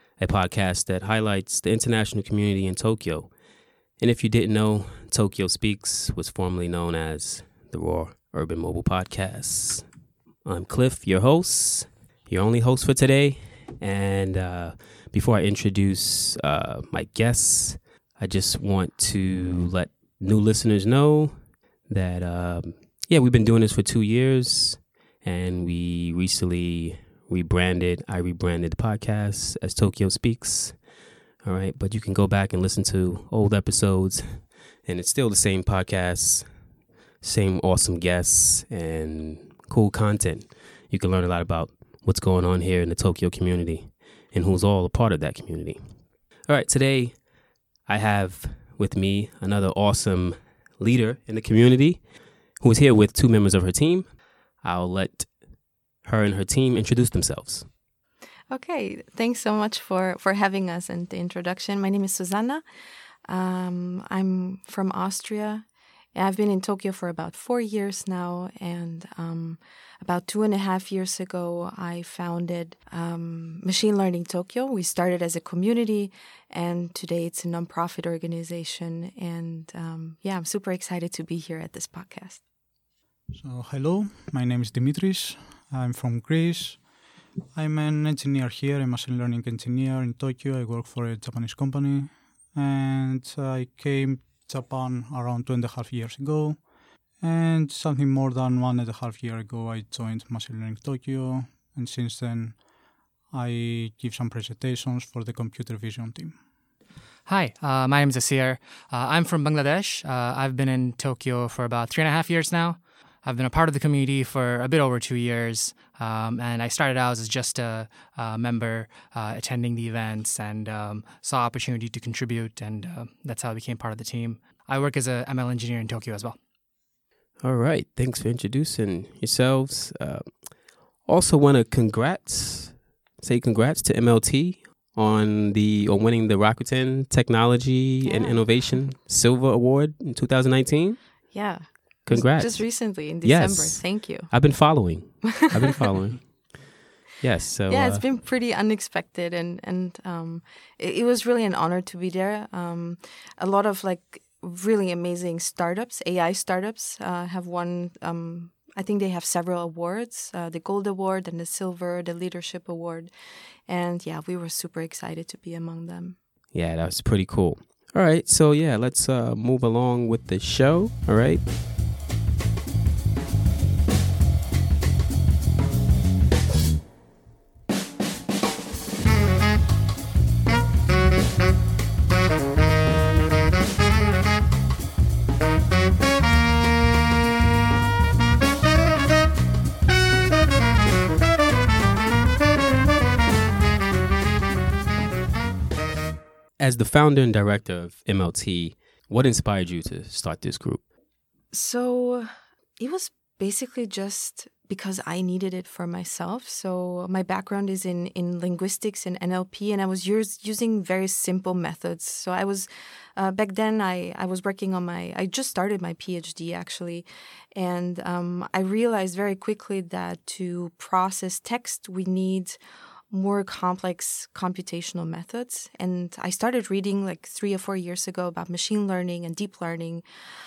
a podcast that highlights the international community in Tokyo. And if you didn't know, Tokyo Speaks was formerly known as the Raw Urban Mobile Podcast. I'm Cliff, your host, your only host for today. And uh, before I introduce uh, my guests, I just want to let new listeners know that, um, yeah, we've been doing this for two years and we recently rebranded. I rebranded the podcast as Tokyo Speaks. All right, but you can go back and listen to old episodes, and it's still the same podcast, same awesome guests, and cool content. You can learn a lot about what's going on here in the Tokyo community and who's all a part of that community. All right, today I have with me another awesome leader in the community who is here with two members of her team. I'll let her and her team introduce themselves. Okay, thanks so much for for having us and the introduction. My name is Suzana. Um, I'm from Austria. I've been in Tokyo for about four years now, and um, about two and a half years ago, I founded um, Machine Learning Tokyo. We started as a community, and today it's a nonprofit organization. And um, yeah, I'm super excited to be here at this podcast. So, hello, my name is Dimitris. I'm from Greece. I'm an engineer here, a machine learning engineer in Tokyo. I work for a Japanese company, and I came to Japan around two and a half years ago. And something more than one and a half year ago, I joined Machine Learning Tokyo, and since then, I give some presentations for the computer vision team. Hi, uh, my name is Asir. Uh, I'm from Bangladesh. Uh, I've been in Tokyo for about three and a half years now. I've been a part of the community for a bit over two years, um, and I started out as just a, a member uh, attending the events and um, saw opportunity to contribute, and uh, that's how I became part of the team. I work as a ML engineer in Tokyo as well. All right, thanks for introducing yourselves. Uh, also, want to congrats, say congrats to MLT on the on winning the Rakuten Technology yeah. and Innovation Silver Award in 2019. Yeah, Congrats. Just recently in December. Yes. Thank you. I've been following. I've been following. yes. So yeah, it's uh, been pretty unexpected, and and um, it, it, was really an honor to be there. Um, a lot of like really amazing startups, AI startups, uh, have won. Um, I think they have several awards: uh, the Gold Award and the Silver, the Leadership Award, and yeah, we were super excited to be among them. Yeah, that was pretty cool. All right, so yeah, let's uh, move along with the show. All right. As the founder and director of MLT, what inspired you to start this group? So it was basically just because I needed it for myself. So my background is in in linguistics and NLP, and I was use, using very simple methods. So I was uh, back then I I was working on my I just started my PhD actually, and um, I realized very quickly that to process text we need more complex computational methods. And I started reading like three or four years ago about machine learning and deep learning.